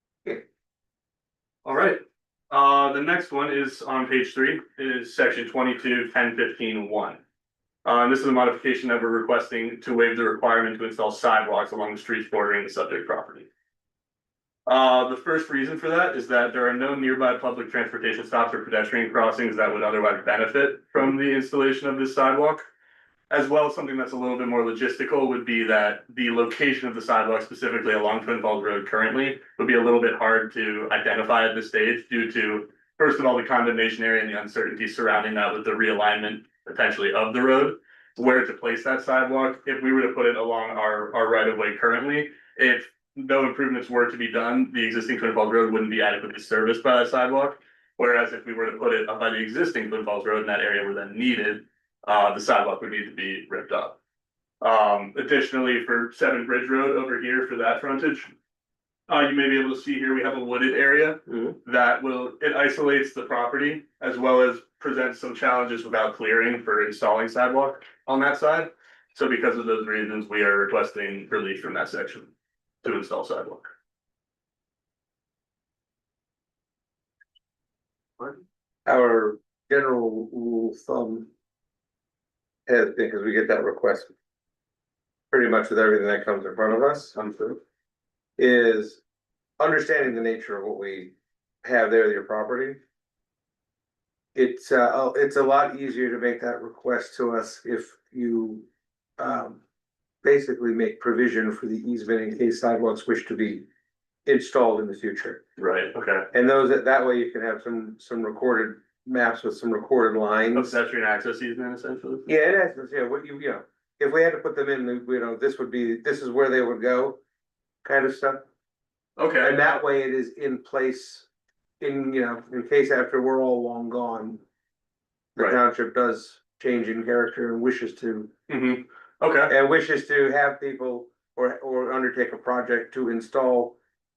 Okay. All right, uh, the next one is on page three, It is section twenty-two, ten fifteen, one. Uh, this is a modification that we're requesting to waive the requirement to install sidewalks along the streets bordering the subject property. Uh, the first reason for that is that there are no nearby public transportation stops or pedestrian crossings that would otherwise benefit from the installation of this sidewalk. As well, as something that's a little bit more logistical would be that the location of the sidewalk specifically along Twin Falls Road currently would be a little bit hard to identify at this stage due to, first of all, the condemnation area and the uncertainty surrounding that with the realignment potentially of the road, where to place that sidewalk. If we were to put it along our, our right of way currently, if no improvements were to be done, the existing Twin Falls Road wouldn't be adequately serviced by that sidewalk. Whereas if we were to put it up by the existing Twin Falls Road and that area were then needed, uh, the sidewalk would need to be ripped up. Um, additionally, for Seven Bridge Road over here for that frontage. Uh, you may be able to see here, we have a wooded area Mhm. that will, it isolates the property as well as presents some challenges without clearing for installing sidewalk on that side. So because of those reasons, we are requesting relief from that section to install sidewalk. Our general rule of thumb. Has been, because we get that request. Pretty much with everything that comes in front of us. I'm sure. Is understanding the nature of what we have there, your property. It's uh, oh, it's a lot easier to make that request to us if you um. Basically make provision for the easement in case sidewalks wish to be installed in the future. Right, okay. And those, that way you can have some, some recorded maps with some recorded lines. Pedestrian access easement essentially. Yeah, in essence, yeah, what you, you know, if we had to put them in, you know, this would be, this is where they would go. Kind of stuff, Okay, and that way it is in place, in, you know, in case after we're all long gone. The Right. township does change in character and wishes to, mhm, okay. and wishes to have people or, or undertake a project to install.